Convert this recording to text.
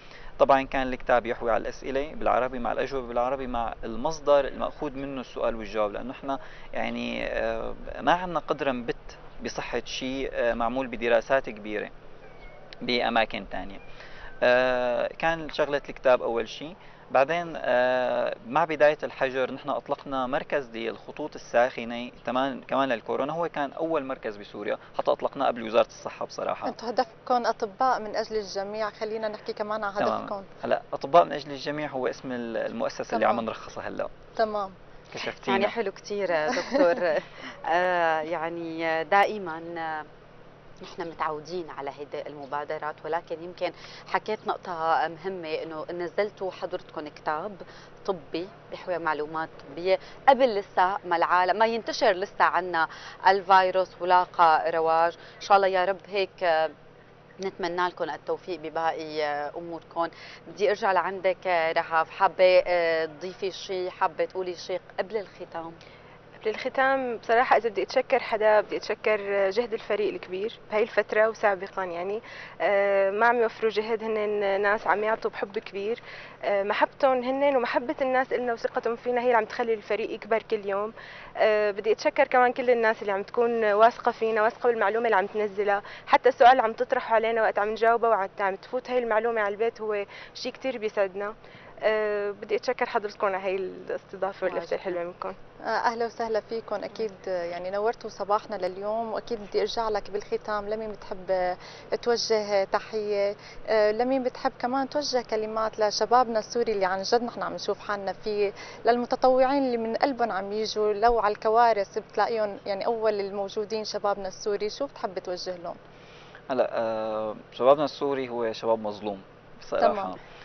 طبعا كان الكتاب يحوي على الأسئلة بالعربي مع الأجوبة بالعربي مع المصدر المأخوذ منه السؤال والجواب لأنه إحنا يعني آه، ما عندنا قدره نبت بصحة شيء آه، معمول بدراسات كبيرة بأماكن ثانية كان شغلة الكتاب أول شيء. بعدين آه، مع بداية الحجر نحن أطلقنا مركز للخطوط الساخنة كمان كمان للكورونا. هو كان أول مركز بسوريا حتى أطلقناه قبل وزارة الصحة بصراحة. أنتم هدفكم أطباء من أجل الجميع. خلينا نحكي كمان عن هدفكم. هلا أطباء من أجل الجميع هو اسم المؤسسة تمام. اللي عم نرخصها هلا. تمام. كشفتينا. يعني حلو كثير دكتور. آه يعني دائما نحن متعودين على هيدي المبادرات ولكن يمكن حكيت نقطة مهمة إنه نزلتوا حضرتكم كتاب طبي بيحوي معلومات طبية قبل لسه ما العالم ما ينتشر لسه عنا الفيروس ولاقى رواج. إن شاء الله يا رب هيك نتمنى لكم التوفيق بباقي أموركم. بدي أرجع لعندك رهف حابة تضيفي شيء حابة تقولي شيء قبل الختام؟ للختام بصراحة إذا بدي أتشكر حدا بدي أتشكر جهد الفريق الكبير بهي الفترة وسابقا يعني. آه، ما عم يوفروا جهد هن ناس عم يعطوا بحب كبير. آه، محبتهم هن ومحبة الناس إلنا وثقتهم فينا هي اللي عم تخلي الفريق يكبر كل يوم. آه، بدي أتشكر كمان كل الناس اللي عم تكون واثقة فينا واثقة بالمعلومة اللي عم تنزلها. حتى السؤال اللي عم تطرحه علينا وقت عم نجاوبه وعم تفوت هي المعلومة على البيت هو شيء كتير بيسعدنا. أه بدي أتشكر حضرتكم على هي الاستضافة واللفته الحلوة منكم. آه، أهلا وسهلا فيكم. أكيد يعني نورتوا صباحنا لليوم وأكيد بدي أرجع لك بالختام. لمين بتحب توجه تحية؟ آه، لمين بتحب كمان توجه كلمات لشبابنا السوري اللي عن جد نحن عم نشوف حالنا فيه؟ للمتطوعين اللي من قلبهم عم يجوا لو على الكوارث بتلاقيهم يعني أول الموجودين شبابنا السوري. شو بتحب توجه لهم؟ هلأ شبابنا السوري هو شباب مظلوم بصراحه تمام.